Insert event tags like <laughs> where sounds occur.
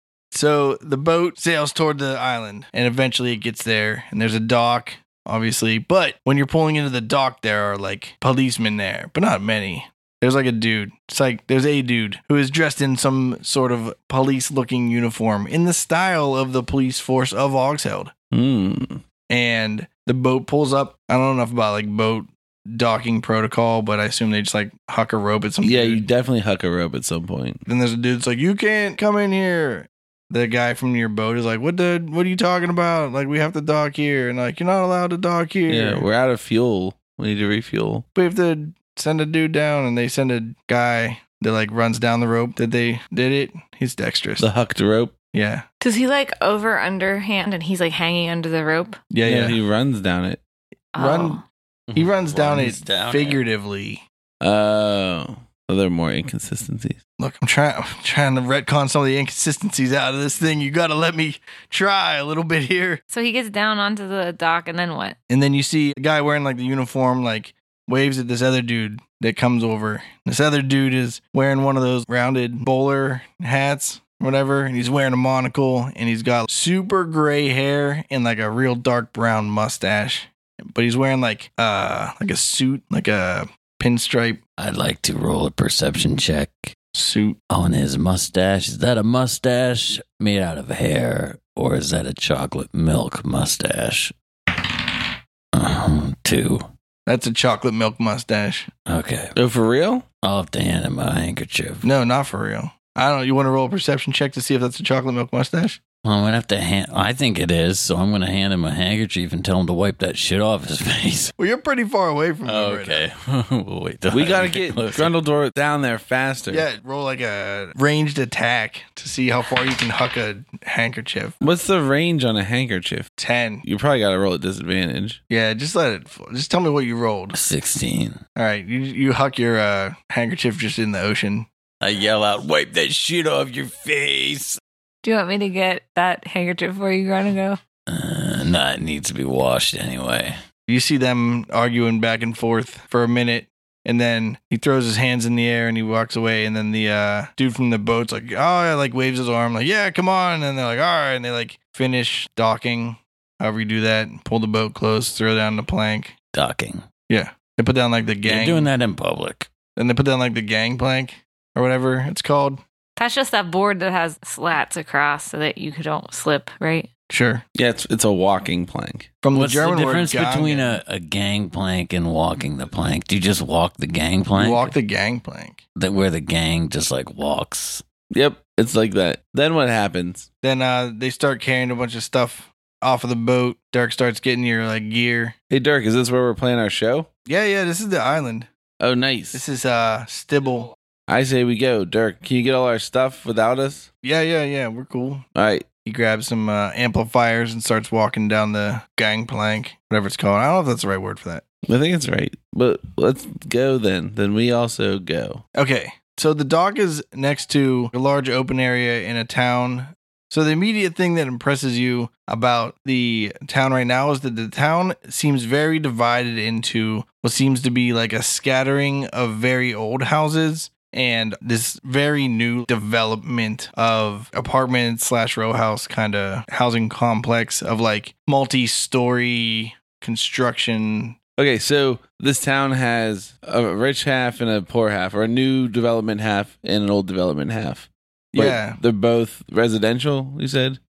so the boat sails toward the island and eventually it gets there and there's a dock obviously but when you're pulling into the dock there are like policemen there but not many There's like a dude. It's like there's a dude who is dressed in some sort of police looking uniform in the style of the police force of Oxheld. Hmm. And the boat pulls up. I don't know enough about like boat docking protocol, but I assume they just like huck a rope at some Yeah, dude. you definitely huck a rope at some point. Then there's a dude that's like, You can't come in here. The guy from your boat is like, What the what are you talking about? Like we have to dock here and like you're not allowed to dock here. Yeah, we're out of fuel. We need to refuel. we have to send a dude down and they send a guy that like runs down the rope that they did it. He's dexterous. The hucked rope. Yeah. Does he like over underhand and he's like hanging under the rope? Oh. Yeah, yeah. He runs down it. Run- He, runs down Mm-hmm. Runs it down it. figuratively. Oh, so there are more inconsistencies. Look, I'm trying I'm trying to retcon some of the inconsistencies out of this thing. You got to let me try a little bit here. So he gets down onto the dock and then what? And then you see a guy wearing like the uniform like waves at this other dude that comes over. This other dude is wearing one of those rounded bowler hats. whatever, and he's wearing a monocle and he's got super gray hair and like a real dark brown mustache. But he's wearing like uh like a suit, like a pinstripe I'd like to roll a perception check suit. on his mustache. Is that a mustache made out of hair, or is that a chocolate milk mustache? Uh, two. That's a chocolate milk mustache. Okay. Oh, for real? I'll have to hand him a handkerchief. No, not for real. I don't. You want to roll a perception check to see if that's a chocolate milk mustache? I'm gonna have to hand. I think it is, so I'm gonna hand him a handkerchief and tell him to wipe that shit off his <laughs> face. Well, you're pretty far away from. me Oh, right Okay. we'll wait. till We I gotta get closer. Grundledor down there faster. now. Yeah, roll like a ranged attack to see how far you can huck a handkerchief. What's the range on a handkerchief? Ten. You probably gotta roll at disadvantage. Yeah, just let it. fl- Just tell me what you rolled. Sixteen. All right, you you huck your uh, handkerchief just in the ocean. I yell out, "Wipe that shit off your face!" Do you want me to get that handkerchief for you, Granago? Uh, nah, it needs to be washed anyway. You see them arguing back and forth for a minute, and then he throws his hands in the air and he walks away. And then the uh, dude from the boat's like, "Oh," yeah, like waves his arm, like, "Yeah, come on!" And they're like, "All right," and they like finish docking. However you do that, pull the boat close, throw down the plank. Docking. Yeah, they put down like the gang. You're doing that in public. And they put down like the gang plank or whatever it's called. That's just that board that has slats across so that you don't slip, right? Sure. Yeah, it's it's a walking plank. From What's the the, German difference word, between gangen. a, a gang plank and walking the plank? Do you just walk the gang plank? You walk the gang plank. that where the gang just like walks. Yep, it's like that. Then what happens? Then uh, they start carrying a bunch of stuff off of the boat. Dirk starts getting your like gear. Hey Dirk, is this where we're playing our show? Yeah, yeah. This is the island. Oh, nice. This is uh Stibble. I say we go, Dirk. Can you get all our stuff without us? Yeah, yeah, yeah. We're cool. All right. He grabs some uh, amplifiers and starts walking down the gang plank, whatever it's called. I don't know if that's the right word for that. I think it's right. But let's go then. Then we also go. Okay. So the dock is next to a large open area in a town. So the immediate thing that impresses you about the town right now is that the town seems very divided into what seems to be like a scattering of very old houses and this very new development of apartment slash row house kind of housing complex of like multi-story construction Okay, so this town has a rich half and a poor half, or a new development half and an old development half. But yeah They're both residential, you said?